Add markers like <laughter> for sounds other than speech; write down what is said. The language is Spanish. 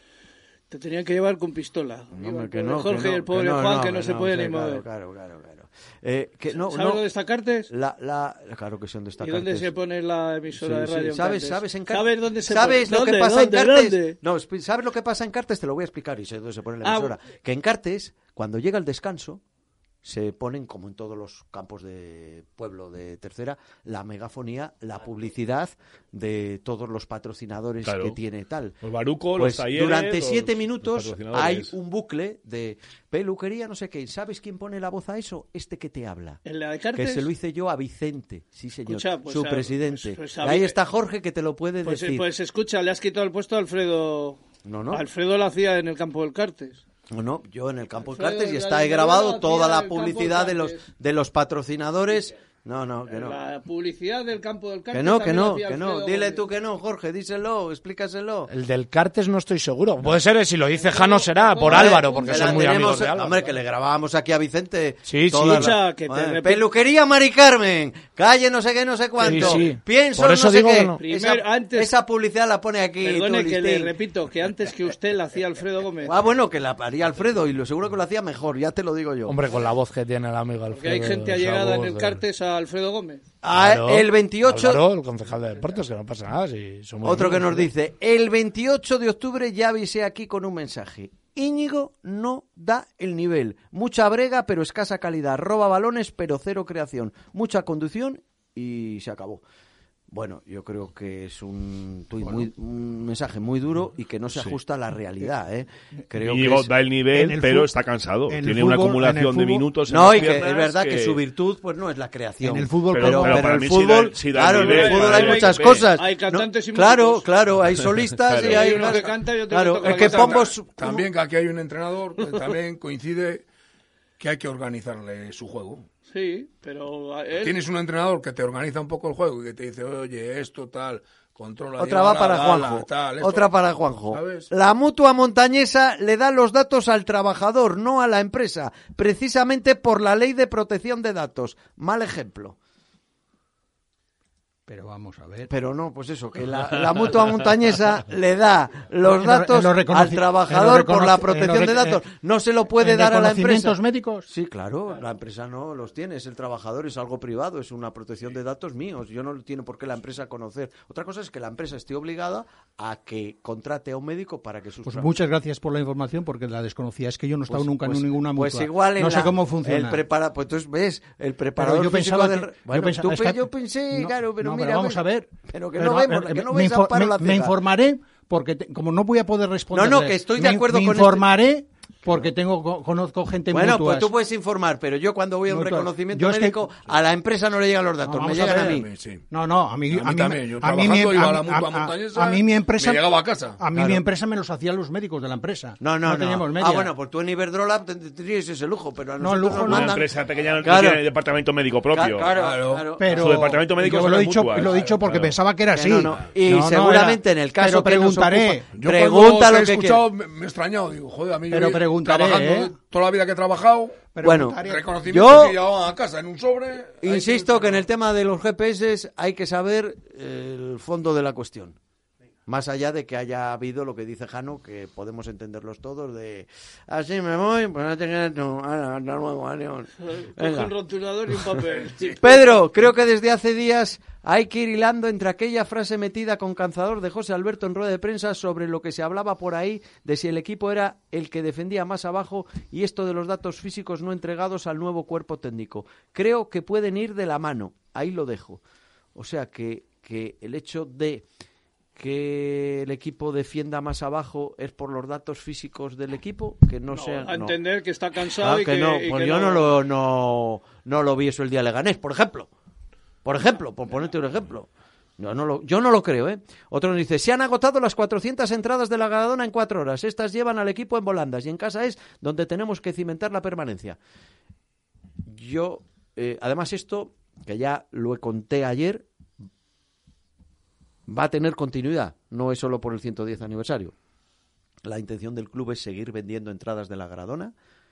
te tenían que llevar con pistola. No, Iban hombre, por que el no, Jorge que y no, el pobre que no, Juan que no se puede sí, ni claro, mover. Claro, claro, claro. Eh, que no, ¿Sabes no, lo de destacarte? la, la, claro que son ¿Y destacantes. dónde se pone la emisora Sí, de sí. radio? en ¿Sabes, Cartes? sabes en Cartes? ¿Sabes dónde se ¿Sabes pone? lo que ¿Dónde, pasa en dónde, Cartes? dónde? No, esp- ¿sabes lo que pasa en Cartes? Te lo voy a explicar y sé dónde se pone la Ah, emisora. que en Cartes, cuando llega el descanso, se ponen, como en todos los campos de pueblo de tercera, la megafonía, la publicidad de todos los patrocinadores Claro. que tiene tal. Los barucos, los Pues talleres, Durante los- siete los minutos hay patrocinadores. un bucle de peluquería, no sé qué. ¿Sabes quién pone la voz a eso? Este que te habla. En la de Que Cartes. se lo hice yo a Vicente, sí señor, Escucha, pues, su a- presidente. pues, pues, a Y ahí Vi- está Jorge que te lo puede Pues, decir. pues escucha, le has quitado el puesto a Alfredo. No, no. Alfredo lo hacía en el campo del Cartes. No, no, yo en el campo de Alfredo Cartes y de está la ahí grabado Libertad, toda tía, la del campo publicidad de los Cartes. de los patrocinadores. No, no, que no. La publicidad del campo del Cartes. Que no, que también la no, hacía que no. Alfredo Dile Gómez. tú que no, Jorge, díselo, explícaselo. El del Cartes no estoy seguro. Puede ser, eh, si lo dice Jano será por Álvaro, porque Eh, Que son la muy tenemos- amigos de Álvaro. Hombre, que le grabábamos aquí a Vicente. Sí, todas sí. las- Escucha, que te Madre, repito- Peluquería Mari Carmen. Calle no sé qué, no sé cuánto. Sí, sí. Pienso Por eso no sé digo qué. que no. Primero, esa, antes- esa publicidad la pone aquí. Perdone tú, que le listín. repito que antes que usted la hacía Alfredo Gómez. Ah, bueno, que la haría Alfredo y lo seguro que lo hacía mejor, ya te lo digo yo. Hombre, con la voz que tiene el amigo Alfredo. Porque hay gente esa allegada en voz el de- Cartes a Alfredo Gómez. Ah, Claro. el 28 Álvaro, el concejal de deportes, que no pasa nada. si ¿eh? son muy Otro que amigos. nos dice, el 28 de octubre ya avisé aquí con un mensaje. Íñigo no da el nivel. Mucha brega, pero escasa calidad. Roba balones, pero cero creación. Mucha conducción y se acabó. Bueno, yo creo que es un, tuit muy- un mensaje muy duro y que no se ajusta a la realidad. ¿eh? Creo que Íñigo es- da el nivel, en el pero fut- está cansado. en el Tiene fútbol- en una el acumulación de fútbol- minutos. en No, las y que es piernas verdad que... su virtud pues no es la creación. En el fútbol, Pero- pero- pero en para el mí sí fútbol, da- sí da claro, en nivel, el fútbol para hay mí muchas nivel. cosas. Hay cantantes y No, Claro, músicos. claro, hay solistas y Claro. hay Hay uno unas- que canta y otro que Claro, toca es la que guitarra. pongos También que aquí hay un entrenador que también coincide que hay que organizarle su juego. Sí, pero a él- Tienes un entrenador que te organiza un poco el juego y que te dice, oye, esto tal, controla. Otra y va ahora para bala, Juanjo. tal, esto". Otra para Juanjo. Eh, ¿Sabes? La mutua montañesa le da los datos al trabajador, no a la empresa, precisamente por la ley de protección de datos. Mal ejemplo. Pero vamos a ver. Pero no, pues eso, que la, la mutua montañesa le da los En lo- datos en lo reconoci- al trabajador en lo por la reconoci- protección en de lo rec- datos. No se lo puede en dar a la empresa. reconocimientos médicos? Sí, claro, la empresa no los tiene, es el trabajador, es algo privado, es una protección de datos míos. Yo no lo tiene por qué la empresa conocer. Otra cosa es que la empresa esté obligada a que contrate a un médico para que sus Pues tra- muchas gracias por la información porque la desconocía. Es que yo no he estado Pues- nunca pues- en ninguna mutua. Pues igual en no sé la- cómo funciona. El prepara, pues entonces ves, el preparador pero yo físico pensaba del- que, bueno, yo pensaba- tú pe- está- yo pensé, no, claro, pero no, mira, vamos a ver. Pero que Pero, no vemos, eh, que no me, ves a infor- Amparo me- la me ciega. informaré porque te- como no voy a poder responder. No, no, que estoy de acuerdo me, con este- informaré porque tengo co- conozco gente en Bueno, mutuas. pues tú puedes informar, pero yo cuando voy a un Mutuas. reconocimiento Yo es que- médico a la empresa no le llegan los No, datos, me vamos a llegan a, ver. pues, mí. Sí. No, no, a mí, A mí a mí, también, yo a mí mi, trabajando iba a la a- mutua a- montañesa, a mí mi empresa me llegaba a casa. A mí Claro. mi empresa me los hacían los médicos de la empresa. No, no, no. teníamos media. ah, bueno, pues tú en Iberdrola tendrías ese lujo, pero a No, nosotros lujo nos no. Una mandan- empresa pequeña no Claro. tiene departamento médico Ca- propio. Claro, Claro. claro. pero Su departamento médico yo son lo he las dicho, mutuas. lo he dicho porque Claro. pensaba que era Que así. no, no. Y No, no, seguramente era- en el caso pero preguntaré. que nos ocupa- Yo pregunta cuando te lo he que escuchado quieras. me, me he extrañado, digo, joder, a mí yo Pero vi- preguntaré, trabajando ¿eh? toda la vida que he trabajado, Bueno, Preguntaré. reconocimiento Yo- que llevaban a casa en un sobre. ahí Insisto que en el tema de los GPS hay que saber eh, el fondo de la cuestión. Más allá de que haya habido lo que dice Jano, que podemos entenderlos todos, de así me voy, pues no te quedas tú. Ahora, hasta luego, adiós. Coge Venga. un rotulador y un <laughs> papel. Sí. Pedro, creo que desde hace días hay que ir hilando entre aquella frase metida con canzador de José Alberto en rueda de prensa sobre lo que se hablaba por ahí de si el equipo era el que defendía más abajo y esto de los datos físicos no entregados al nuevo cuerpo técnico. Creo que pueden ir de la mano. Ahí lo dejo. O sea que, que el hecho de que el equipo defienda más abajo es por los datos físicos del equipo, que no, No, sean... a no. entender que está Ah, cansado y que, que, no, y pues que yo no. lo, no, no lo vi eso el día de Leganés, por ejemplo. Por ejemplo, por ponerte un ejemplo. Yo no, lo, yo no lo creo, ¿eh? Otro nos dice, se han agotado las 400 entradas de la Gradona en cuatro horas. Estas llevan al equipo en volandas y en casa es donde tenemos que cimentar la permanencia. Yo, eh, además esto, que ya lo conté ayer, va a tener continuidad. No es solo por el 110 aniversario. La intención del club es seguir vendiendo entradas de la Gradona